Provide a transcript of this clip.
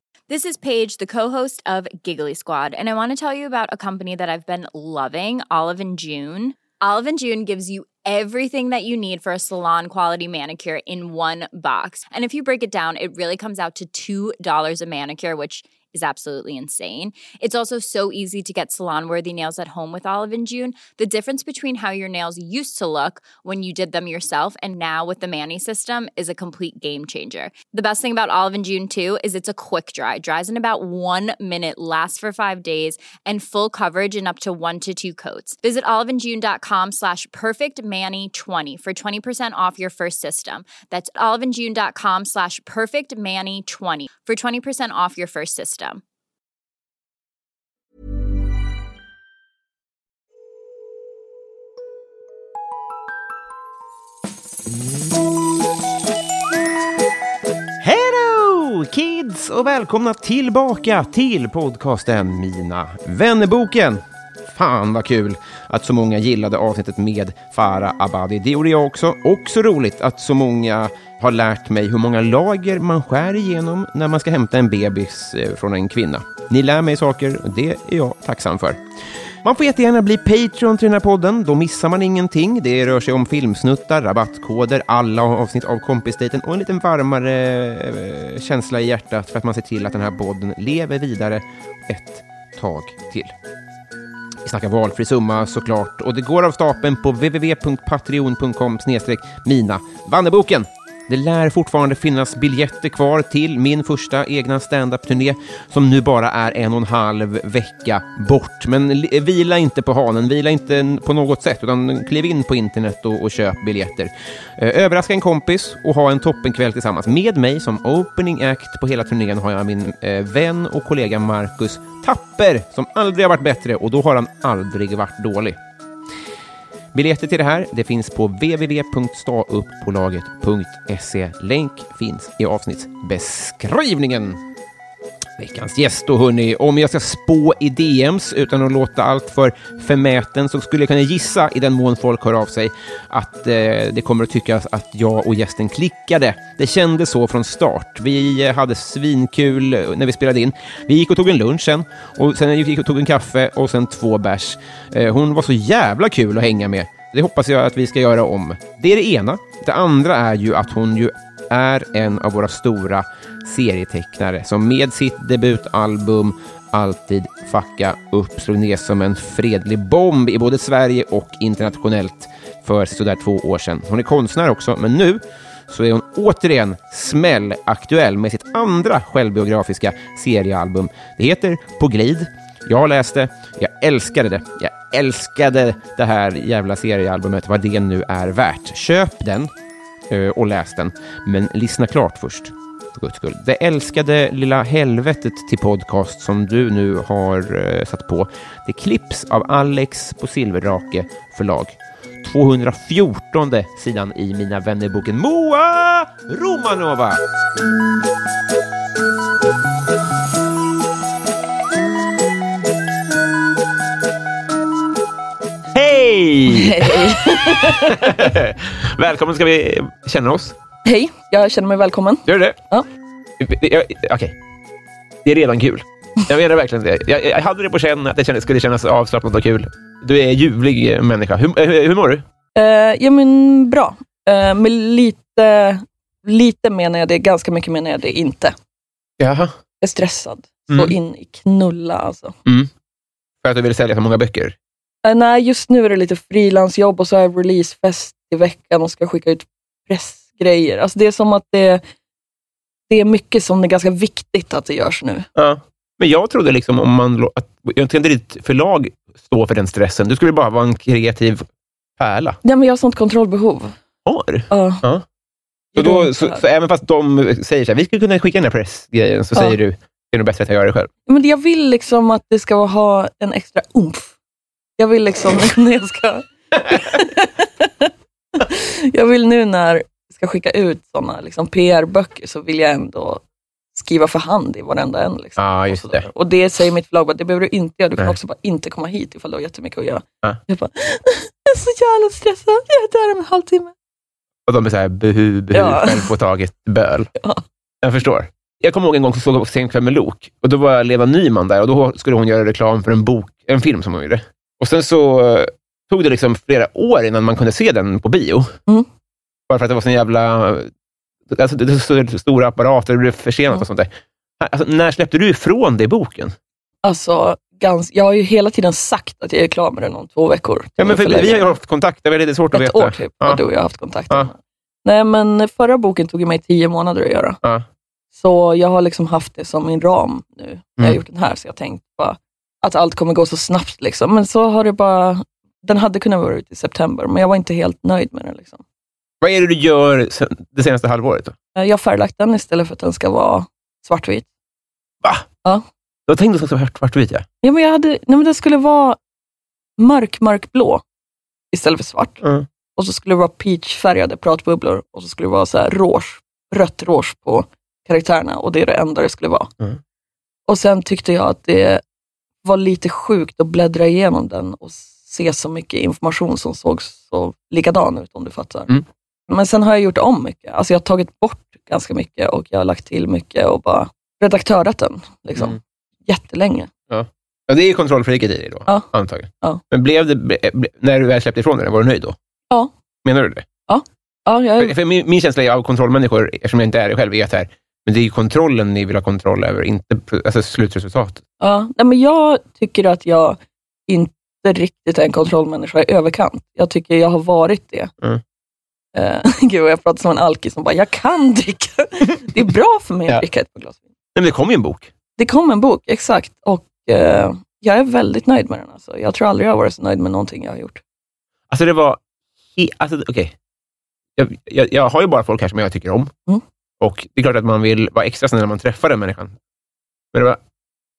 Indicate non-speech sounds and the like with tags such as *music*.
This is Paige, the co-host of Giggly Squad, and I want to tell you about a company that I've been loving, Olive and June. Olive and June gives you everything that you need for a salon quality manicure in one box. And if you break it down, it really comes out to $2 a manicure, which is absolutely insane. It's also so easy to get salon-worthy nails at home with Olive and June. The difference between how your nails used to look when you did them yourself and now with the Manny system is a complete game changer. The best thing about Olive and June too is it's a quick dry. It dries in about 1 minute, lasts for 5 days, and full coverage in up to 1 to 2 coats. Visit oliveandjune.com/perfectmanny20 slash perfectmanny for 20% off your first system. That's oliveandjune.com/perfectmanny20 slash perfectmanny20 for 20% off your first system. Hello kids och välkomna tillbaka till podcasten Mina vännerboken. Fan vad kul att så många gillade avsnittet med Farah Abadi. Det gjorde jag också. Också roligt att så många har lärt mig hur många lager man skär igenom när man ska hämta en bebis eh, från en kvinna. Ni lär mig saker och det är jag tacksam för. Man får jättegärna bli Patreon till den här podden. Då missar man ingenting. Det rör sig om filmsnuttar, rabattkoder, alla avsnitt av Kompisdejten och en liten varmare eh, känsla i hjärtat för att man ser till att den här podden lever vidare ett tag till. Vi snackar valfri summa såklart och det går av stapeln på www.patreon.com snedstreck mina Vanneboken. Det lär fortfarande finnas biljetter kvar till min första egna standup-turné som nu bara är en och en halv vecka bort. Men li- vila inte på hanen, vila inte n- på något sätt, utan kliv in på internet och, och köp biljetter. Eh, Överraska en kompis och ha en toppenkväll tillsammans. Med mig som opening act på hela turnén har jag min eh, vän och kollega Marcus Tapper, som aldrig har varit bättre och då har han aldrig varit dålig. Biljetter till det här det finns på www.stauppbolaget.se. Länk finns i avsnittsbeskrivningen. Veckans gäst då, hörni. Om jag ska spå i DMs utan att låta allt för förmäten så skulle jag kunna gissa, i den mån folk hör av sig, att eh, det kommer att tyckas att jag och gästen klickade. Det kändes så från start. Vi eh, hade svinkul eh, när vi spelade in. Vi gick och tog en lunch sen, och sen gick och tog en kaffe och sen två bärs. Eh, hon var så jävla kul att hänga med. Det hoppas jag att vi ska göra om. Det är det ena. Det andra är ju att hon ju är en av våra stora serietecknare som med sitt debutalbum alltid fucka upp slog ner som en fredlig bomb i både Sverige och internationellt för sådär två år sedan. Hon är konstnär också, men nu så är hon återigen smällaktuell med sitt andra självbiografiska seriealbum. Det heter På glid jag har läst det, jag älskade det. Jag älskade det här jävla seriealbumet, vad det nu är värt. Köp den eh, och läs den, men lyssna klart först. För guds skull. Det älskade lilla helvetet till podcast som du nu har eh, satt på, det klipps av Alex på Silverdrake förlag. 214 sidan i Mina vännerboken Moa Romanova. *laughs* Hej! Välkommen ska vi känna oss. Hej, jag känner mig välkommen. Gör du det? Ja. Jag- Okej. Det är redan kul. Jag menar verkligen det. Jag, jag hade det på känn att det kändes- skulle kännas avslappnat och kul. Du är en ljuvlig eh, människa. Hur, hur, hur mår du? Eh, ja, men bra. Eh, men lite, lite menar jag det, ganska mycket menar jag det inte. Jaha. Jag är stressad. Mm. Så in i knulla alltså. För att du vill sälja så många böcker? Eh, nej, just nu är det lite frilansjobb och så har jag releasefest i veckan och ska skicka ut pressgrejer. Alltså det är som att det, det är mycket som är ganska viktigt att det görs nu. Ja. Men jag trodde liksom om man... lå- Att, jag tänkte ditt förlag stå för den stressen. Du skulle bara vara en kreativ pärla. Nej, men jag har sånt kontrollbehov. Har? Ja. Ja. Så, Mm. då, så, så även fast de säger så här, vi skulle kunna skicka den här pressgrejen, så Ja. säger du, det är nog bättre att jag gör det själv. Men jag vill liksom att det ska ha en extra umf. Jag vill liksom *laughs* när jag ska... jag vill nu när jag ska skicka ut sådana liksom PR-böcker så vill jag ändå skriva för hand i varenda en. Liksom. Ja, och, just sådär. det. och det säger mitt förlag, bara, det behöver du inte göra. Du kan Nej. också bara inte komma hit ifall du har jättemycket att göra. Ja. Jag bara, jag är så jävla stressad. Jag är där om en halvtimme. Och de är så här, buhu, buhu, Ja. självpåtaget böl. *laughs* Ja. Jag förstår. Jag kommer ihåg en gång som såg jag på Sen kväll med Lok. Och då var Leva Nyman där och då skulle hon göra reklam för en bok, en film som hon gjorde. Och sen så eh, tog det liksom flera år innan man kunde se den på bio. Mm. Bara för att det var sån jävla... Alltså, det det stod stora apparater, det blev försenat Ja. och sånt där. Alltså, när släppte du ifrån dig boken? Alltså, gans, jag har ju hela tiden sagt att jag är klar med den om två veckor. Ja, men för, vi har ju haft kontakt, det är lite svårt att ett veta. år typ Ja. har du och jag haft kontakt. Ja. Nej, men förra boken tog ju mig tio månader att göra. Ja. Så jag har liksom haft det som min ram nu. när Jag har Mm. gjort den här, så jag tänkt bara att allt kommer gå så snabbt. Liksom. Men så har det bara... Den hade kunnat vara ute i september, men jag var inte helt nöjd med den. Liksom. Vad är det du gör sen, det senaste halvåret? Då? Eh, Jag har färglagt den istället för att den ska vara svartvit. Jag tänkte också svart- svartvit, ja. Ja, men jag hade, nej, men den skulle vara mörk, mörkblå istället för svart. Mm. Och så skulle det vara peachfärgade pratbubblor och så skulle det vara så här rouge, rött rouge på karaktärerna och det är det enda det skulle vara. Mm. Och sen tyckte jag att det var lite sjukt att bläddra igenom den och se så mycket information som såg så likadan ut, om du fattar. Mm. Men sen har jag gjort om mycket. Alltså jag har tagit bort ganska mycket och jag har lagt till mycket och bara redaktörat den liksom, Mm. jättelänge. Ja, det är ju kontrollfreaket i dig då, Ja. antagligen. Ja. Men blev det, ble- ble- när du väl släppte ifrån den, var du nöjd då? Ja. Menar du det? Ja, För, jag, för min, min känsla av kontrollmänniskor, eftersom jag inte är det själv, är att här, men det är ju kontrollen ni vill ha kontroll över, inte pro- alltså slutresultatet. ja. Nej, men jag tycker att jag inte riktigt är en kontrollmänniska i överkant. Jag tycker jag har varit det. Mm. Eh, *laughs* gud, jag pratar som en alkis som bara, jag *laughs* kan dricka. Det är bra för mig Ja. att dricka ett par glas vin. Nej, men det kom ju en bok. Det kom en bok, exakt. Och eh, jag är väldigt nöjd med den. Alltså. Jag tror aldrig jag har varit så nöjd med någonting jag har gjort. Alltså det var... he- Alltså, Okej. Jag, jag, jag har ju bara folk här som jag tycker om. Mm. Och det är klart att man vill vara extra snäll när man träffar den människan. Men det var